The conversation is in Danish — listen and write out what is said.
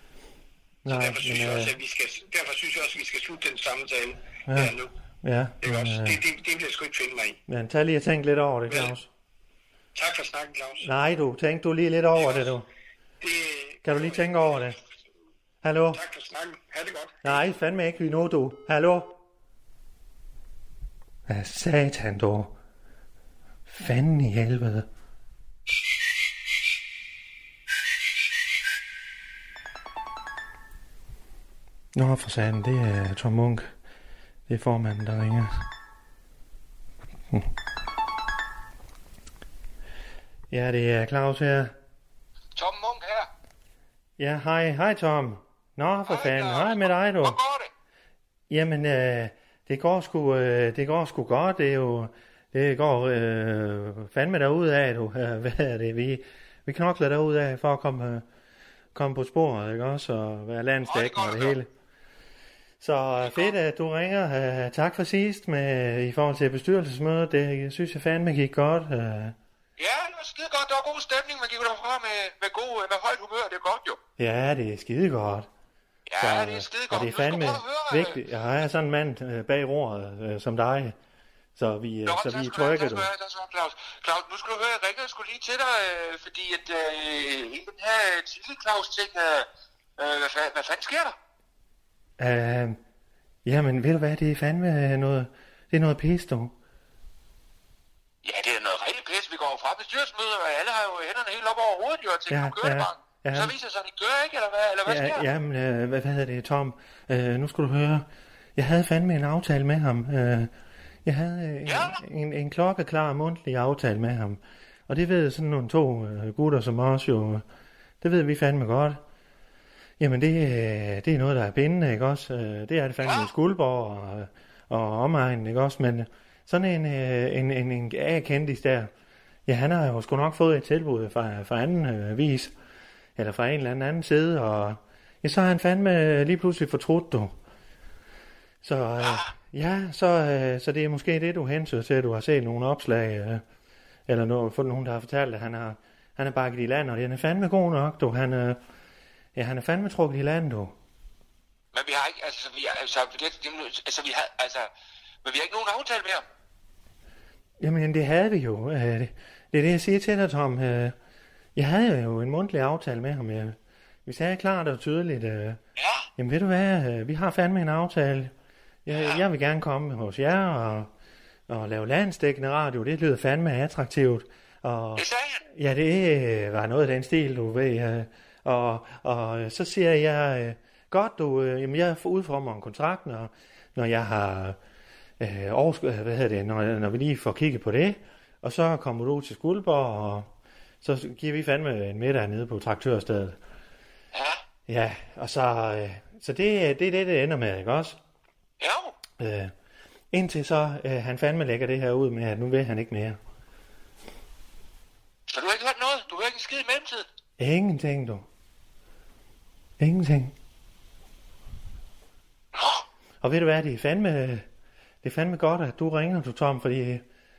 Nej, Derfor synes, men, jeg øh, også, at vi skal, derfor synes jeg også, at vi skal slutte den samtale Ja. ja. her nu. ja, Ikke også? men, øh, Det, det, det vil jeg sgu ikke finde mig i. men tag lige og tænk lidt over det, Ja. Claus. Tak for snakken, Claus. Nej, du, tænk du lige lidt over det, du. Det, Kan du lige tænke over det? Hallo? Tak for snakken. Ha' det godt. Nej, fandme ikke lige nu, du. Hallo? Hvad satan, du? Fanden i helvede. Nå, for satan, det er Tom Munk. Det er formanden, der ringer. Hm. Ja, det er Claus her. Tom Munk her. Ja, hej, hej Tom. Nå, for Hej, fanden, Claus. hej med dig, du. går det? Jamen, øh, det går sgu, øh, det går sgu godt. Det er jo, det går øh, fandme derud af, du. Øh, hvad er det? Vi, vi knokler derud af for at komme, øh, komme på sporet, ikke også? Og være landstækkende og Hold det da op. hele. Så øh, fedt, at du ringer. Øh, tak for sidst med, i forhold til bestyrelsesmødet. Det synes jeg fandme gik godt. Øh, Ja, det var skide godt. Der var god stemning. Man gik jo derfra med, med, god, med højt humør. Det er godt jo. ja, det er skide godt. Ja, Så, det er skide og godt. det er fandme du skal prøve at høre, øh, vigtigt. Jeg har sådan en mand øh, bag roret øh, som dig, så vi, øh, Nå, så vi tak skal du have, trykker du. tak skal du have, tak skal du have, Claus. Claus, nu skal du høre, jeg ringede skulle lige til dig, øh, fordi at øh, hele den her tidlig Claus ting, øh, øh, hvad, fa- hvad fanden sker der? Uh, jamen, ved du hvad, det er fandme øh, noget, det er noget pis, du. Ja, det er noget rigtig pis. Vi går jo fra bestyrelsesmøder, og alle har jo hænderne helt op over hovedet, jo, og tænker, Ja, ja, nu kører ja, det bare. ja. Ja. Så viser det sig, at det gør ikke, eller hvad, eller hvad ja, sker Ja, der? jamen, øh, hvad, hvad hedder det, Tom? Øh, nu skal du høre, jeg havde fandme en aftale med ham. Øh, jeg havde øh, en, Ja. en, en klokkeklar mundtlig aftale med ham. Og det ved sådan nogle to øh, gutter som os jo, øh, det ved vi fandme godt. Jamen, det, øh, det er noget, der er bindende, ikke også? Øh, det er det fandme i Ja. Skuldborg og, øh, og omegnen, ikke også? Men sådan en, øh, en, en, en A-kendis der, ja, han har jo sgu nok fået et tilbud fra, fra anden øh, vis, eller fra en eller anden anden side, og ja, så har han fandme lige pludselig fortrudt, du. Så øh, ja, så, øh, så det er måske det, du hensyder til, at du har set nogle opslag, øh, eller no, fået nogen, der har fortalt, at han har, han er bakket i land, og den er fandme god nok, du. Han, øh, Ja, han er fandme trukket i land, du. Men vi har ikke, altså, vi, har- altså, det, det, altså, vi har, altså, men vi har ikke nogen aftale med ham. Jamen, det havde vi jo. Øh, Det det er det, jeg siger til dig, Tom. Øh, Jeg havde jo en mundtlig aftale med ham. Jeg- Vi sagde klart og tydeligt, øh, Ja, jamen ved du hvad, øh, vi har fandme en aftale. Jeg, jeg vil gerne komme hos jer og, og lave landsdækkende radio. Det lyder fandme attraktivt. Og det sagde han. Ja, det øh, var noget af den stil, du ved. øh. Og, og øh, så siger jeg, øh, godt du, øh, jamen jeg får- udformer en kontrakt, når, når jeg har øh, overskud, øh, hvad hedder det, når, når vi lige får kigget på det. Og så kommer du til Skuldborg, og så giver vi fandme en middag nede på traktørstedet. Ja, Ja, og så, øh, så det, det er det, det ender med, ikke også? jo. Øh, indtil så øh, han fandme lægger det her ud med, at nu vil han ikke mere. Så du har ikke hørt noget? Du har ikke en skid i mellemtiden? Ingenting, du. Ingenting. Nå, Og ved du hvad, det er fandme, det er fandme godt, at du ringer, du Tom, fordi det